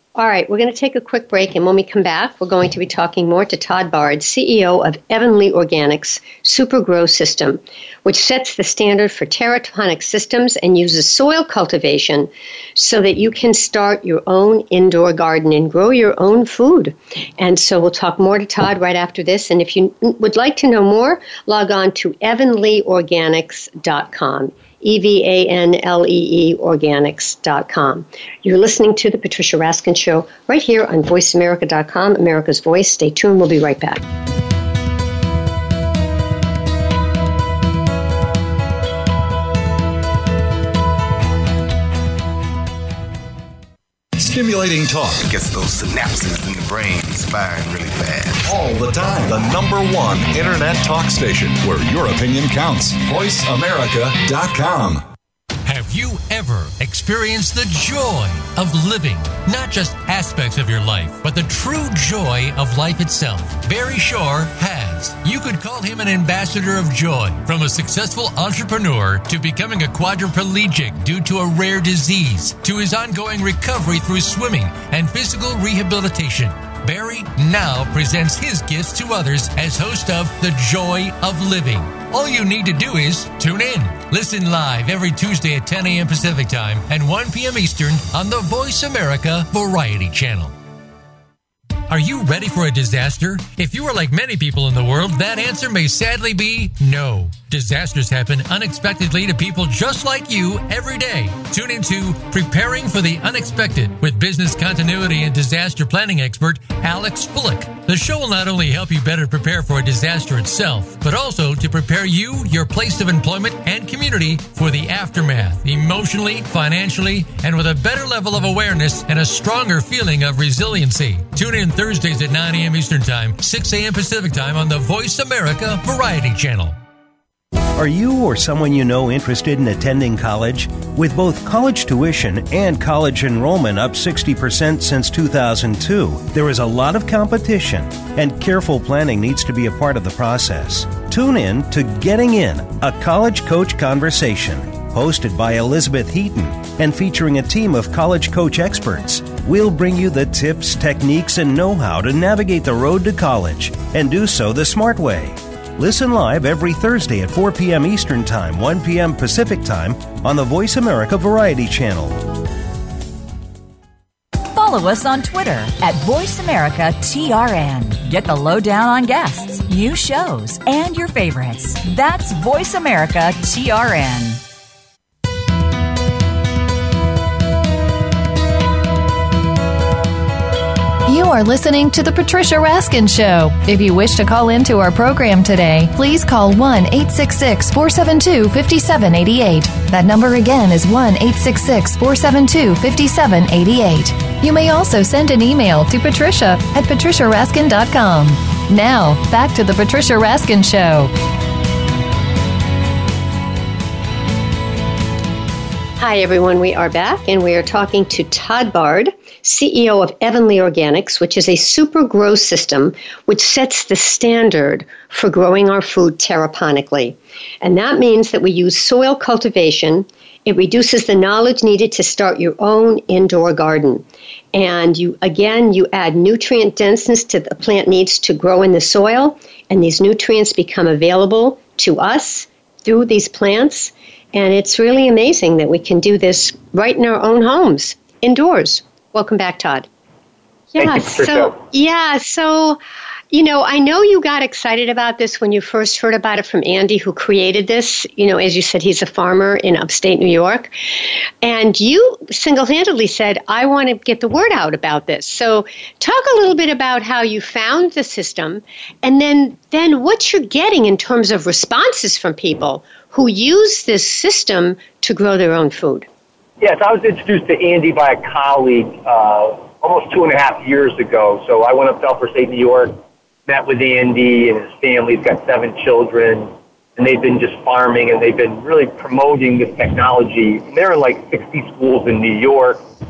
All right, we're going to take a quick break, and when we come back, we're going to be talking more to Todd Bard, CEO of EvanLEE Organics Super Grow System, which sets the standard for terraponic systems and uses soil cultivation so that you can start your own indoor garden and grow your own food. And so we'll talk more to Todd right after this. And if you would like to know more, log on to evanleeorganics.com. E V A N L E E organics.com. You're listening to The Patricia Raskin Show right here on voiceamerica.com, America's Voice. Stay tuned. We'll be right back. Stimulating talk gets those synapses in the brain firing really fast. All the time. The number one internet talk station where your opinion counts. VoiceAmerica.com. Ever experienced the joy of living? Not just aspects of your life, but the true joy of life itself. Barry Shore has. You could call him an ambassador of joy. From a successful entrepreneur to becoming a quadriplegic due to a rare disease, to his ongoing recovery through swimming and physical rehabilitation. Barry now presents his gifts to others as host of The Joy of Living. All you need to do is tune in. Listen live every Tuesday at 10 a.m. Pacific Time and 1 p.m. Eastern on the Voice America Variety Channel. Are you ready for a disaster? If you are like many people in the world, that answer may sadly be no. Disasters happen unexpectedly to people just like you every day. Tune into Preparing for the Unexpected with business continuity and disaster planning expert Alex Fullick. The show will not only help you better prepare for a disaster itself, but also to prepare you, your place of employment, and community for the aftermath, emotionally, financially, and with a better level of awareness and a stronger feeling of resiliency. Tune in Thursdays at 9 a.m. Eastern Time, 6 a.m. Pacific Time on the Voice America Variety Channel. Are you or someone you know interested in attending college? With both college tuition and college enrollment up 60% since 2002, there is a lot of competition, and careful planning needs to be a part of the process. Tune in to Getting In, a college coach conversation, hosted by Elizabeth Heaton and featuring a team of college coach experts. We'll bring you the tips, techniques, and know how to navigate the road to college and do so the smart way. Listen live every Thursday at 4 p.m. Eastern Time, 1 p.m. Pacific Time on the Voice America Variety Channel. Follow us on Twitter at VoiceAmericaTRN. Get the lowdown on guests, new shows, and your favorites. That's Voice You are listening to The Patricia Raskin Show. If you wish to call into our program today, please call 1 866 472 5788. That number again is 1 866 472 5788. You may also send an email to patricia at patriciaraskin.com. Now, back to The Patricia Raskin Show. Hi, everyone. We are back and we are talking to Todd Bard, CEO of EvanLEE Organics, which is a super grow system which sets the standard for growing our food terraponically. And that means that we use soil cultivation. It reduces the knowledge needed to start your own indoor garden. And you again, you add nutrient denseness to the plant needs to grow in the soil, and these nutrients become available to us through these plants and it's really amazing that we can do this right in our own homes, indoors. Welcome back, Todd. Yeah, so yeah, so you know, I know you got excited about this when you first heard about it from Andy, who created this. You know, as you said, he's a farmer in upstate New York. And you single handedly said, I want to get the word out about this. So, talk a little bit about how you found the system and then, then what you're getting in terms of responses from people who use this system to grow their own food. Yes, I was introduced to Andy by a colleague uh, almost two and a half years ago. So I went up to Upper State New York, met with Andy and his family. He's got seven children, and they've been just farming, and they've been really promoting this technology. And they're in like 60 schools in New York,